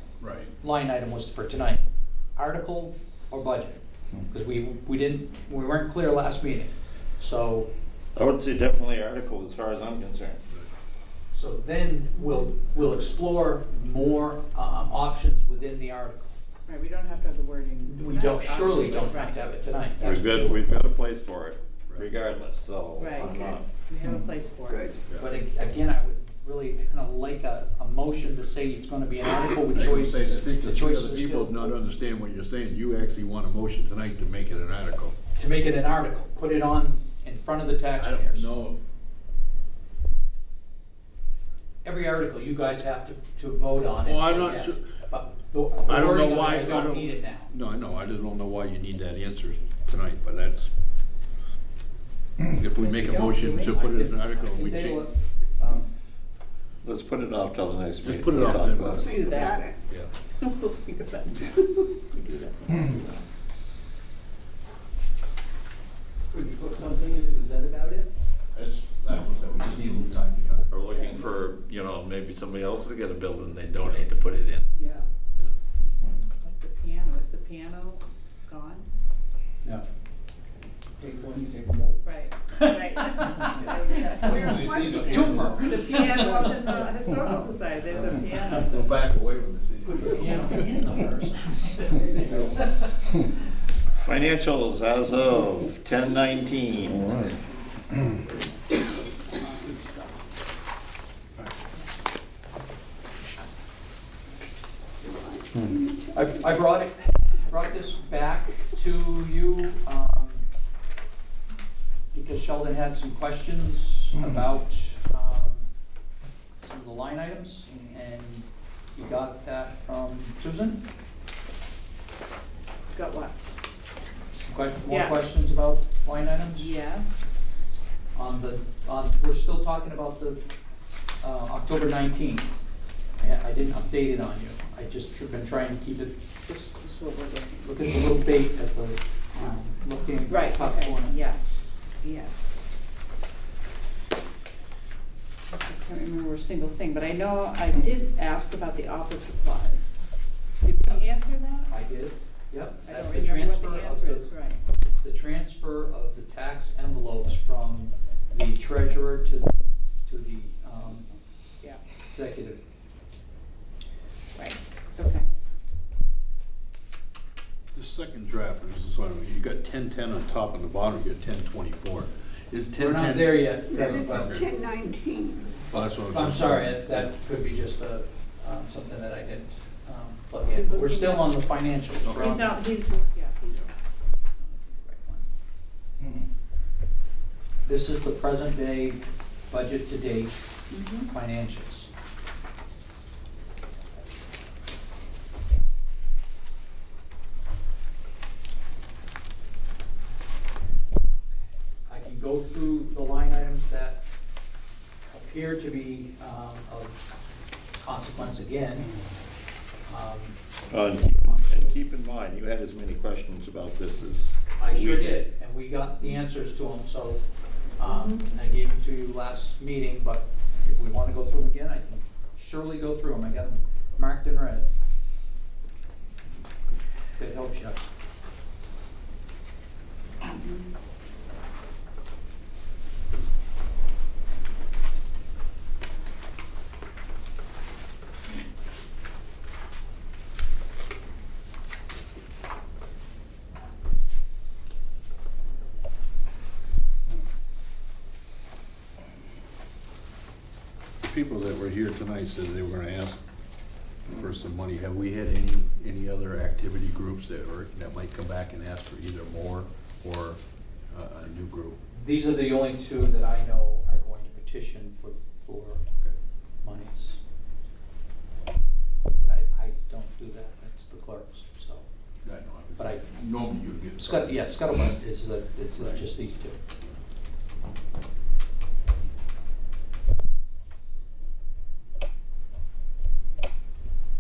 Right. line item was for tonight, article or budget? Hmm. Because we, we didn't, we weren't clear last meeting. So, I would say definitely article as far as I'm concerned. so then we'll, we'll explore more, um, options within the article. Right, we don't have to have the wording. We don't, surely Obviously, don't have right. to have it tonight. that's We've for got, sure. we've got a place for it Right. regardless, so. Right. I'm not- We have a place for it. Good. Yeah. But ag- again, I would really kind of like a, a motion to say it's gonna be an article with I would say, I choices. think the the three choices other are people still- not understand what you're saying, you actually want a motion tonight to make it an article. To make it an article, put it on in front of the I don't taxpayers. know, Every article you guys have to, to vote on. Well, and- I'm not yeah. su- But the- the I don't know wording of it, why, I I don't. don't need it now. No, I know, I just don't know why you need that answer tonight, but that's, if we make a motion to put it as an article, we change. um, Let's put it off till the next meeting. put it off Talk then. about We'll it. see about it. Yeah. We'll think about it. Could you put something in the Gazette about it? That's, that was, we just need a little time to cut. Or looking for, you know, maybe somebody else has got a building they donate to put it in. Yeah. Like the piano, is the piano gone? No. Take one, you take both. Right, right. the The piano up in the historical society, there's a piano. Go back away from the city. Financials as of ten nineteen. I, I brought it, brought this back to you, um, because Sheldon had some questions about, um, some of the line items, and he got that from Susan? Got what? Some que- more Yeah. questions about line items? Yes. on the, on, we're still talking about the, uh, October nineteenth. I, I didn't update it on you, I just tr- been trying to keep it, This this is what we're looking for. look at the little date at the, um, looking Right, top okay, corner. yes, yes. I can't remember a single thing, but I know I did ask about the office supplies. Did we answer that? I did, yep. I that's don't the remember what the transfer of answer is, right. It's the transfer of the tax envelopes from the treasurer to, the to the, um, Yeah, executive. right, okay. The second draft, and this is one, you got ten ten on top and the bottom, you got ten twenty-four. Is ten ten? We're not there yet. Yeah, this but- is ten nineteen. Well, that's what I was I'm just sorry, saying. that- that could be just a, um, something that I didn't um, plug in, but we're still on the financials. we're on- He's not, he's, yeah, he's. This is the present day budget to date Mm-hmm. Mhm. financials. I can go through the line items that appear to be um, of consequence again. Um, Uh, And keep- and keep in mind, you had as many questions about this as. I sure we did, and we got the answers to them, so, um, I gave them to you last meeting, but if we wanna go through them again, I can surely go through them, I got them marked in red. If it helps you. People that were here tonight said they were gonna ask for some money. Have we had any, any other activity groups that are, that might come back and ask for either more or uh, a, a new group? These are the only two that I know are going to petition for, for monies. I, I don't do that, that's the clerks, so. I don't know. But I- Normally you'd get. Scott, yeah, Scuttlebutt is, the- it's just these two.